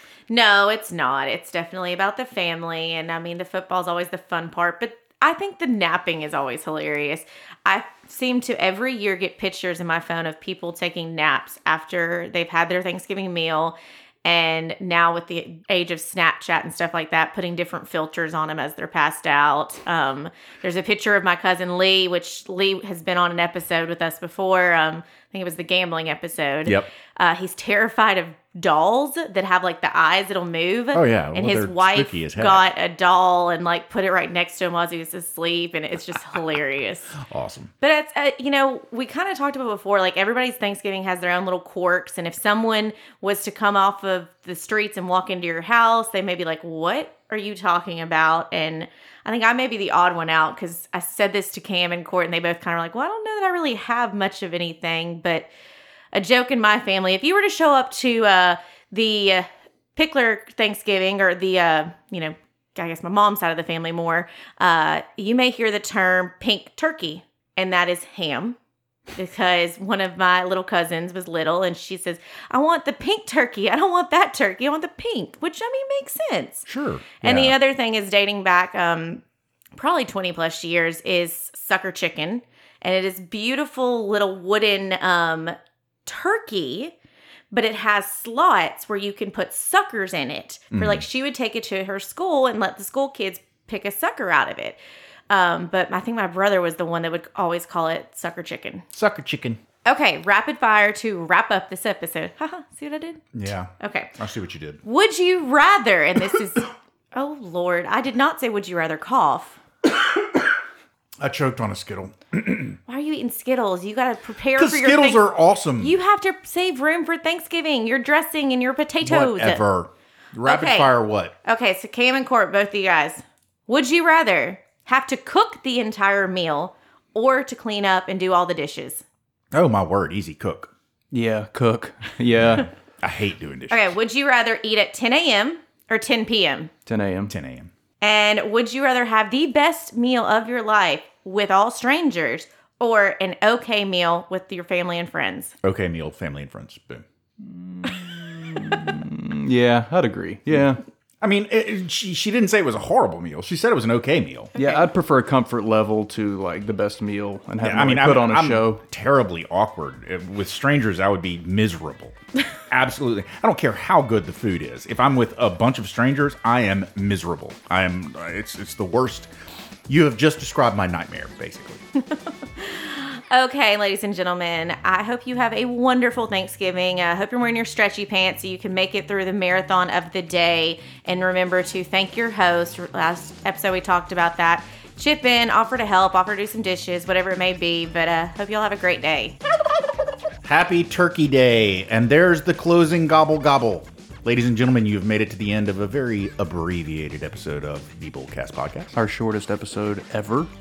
no, it's not. It's definitely about the family, and I mean the football's always the fun part, but I think the napping is always hilarious. I seem to every year get pictures in my phone of people taking naps after they've had their Thanksgiving meal. And now with the age of Snapchat and stuff like that, putting different filters on them as they're passed out. Um, there's a picture of my cousin Lee, which Lee has been on an episode with us before. Um, I think it was the gambling episode. Yep. Uh, he's terrified of dolls that have like the eyes that'll move. Oh, yeah. Well, And his they're wife spooky as heck. got a doll and like put it right next to him while he was asleep, and it's just hilarious. Awesome. But it's uh, you know we kind of talked about before, like everybody's Thanksgiving has their own little quirks, and if someone was to come off of the streets and walk into your house, they may be like, "What are you talking about?" And I think I may be the odd one out because I said this to Cam and Court, and they both kind of like, "Well, I don't know that I really have much of anything," but a joke in my family. If you were to show up to uh, the uh, Pickler Thanksgiving or the, uh, you know, I guess my mom's side of the family more, uh, you may hear the term pink turkey, and that is ham. Because one of my little cousins was little and she says, I want the pink turkey. I don't want that turkey. I want the pink, which I mean makes sense. Sure. And the uh, Yeah. other thing is dating back um, probably 20 plus years is sucker chicken. And it is beautiful little wooden um, turkey, but it has slots where you can put suckers in it. For like she would take it to her school and let the school kids pick a sucker out of it. Um, but I think my brother was the one that would always call it sucker chicken. sucker chicken. Okay, rapid fire to wrap up this episode. Haha, see what I did? Yeah. Okay. I see what you did. Would you rather? And this is, oh Lord, I did not say would you rather cough. I choked on a Skittle. Why are you eating Skittles? You got to prepare for Because your Skittles Thanks- are awesome. You have to save room for Thanksgiving, your dressing, and your potatoes. Whatever. Rapid Okay. fire what? Okay, so Cam and Court, both of you guys, would you rather have to cook the entire meal or to clean up and do all the dishes? Oh my word, easy cook. Yeah, cook. Yeah, I hate doing dishes. Okay, would you rather eat at 10 a.m. or 10 p.m.? 10 a.m. 10 a.m. And would you rather have the best meal of your life with all strangers or an okay meal with your family and friends? Okay, meal, family and friends. Boom. Yeah, I'd agree. Yeah, I mean, it, it- she she didn't say it was a horrible meal. She said it was an okay meal. yeah. I'd prefer comfort level to like the best meal and have I mean, put I'm, on a I'm show. terribly awkward Uh, with strangers. I would be miserable. Absolutely, I don't care how good the food is. If I'm with a bunch of strangers, I am miserable. I am. It's it's the worst. You have just described my nightmare, basically. Okay, ladies and gentlemen, I hope you have a wonderful Thanksgiving. I hope you're wearing your stretchy pants so you can make it through the marathon of the day. And remember to thank your host. Last episode, we talked about that. Chip in, offer to help, offer to do some dishes, whatever it may be. But uh, hope y'all have a great day. Happy Turkey Day, and there's the closing gobble gobble. Ladies and gentlemen, you've made it to the end of a very abbreviated episode of the Bullcast podcast. Our shortest episode ever.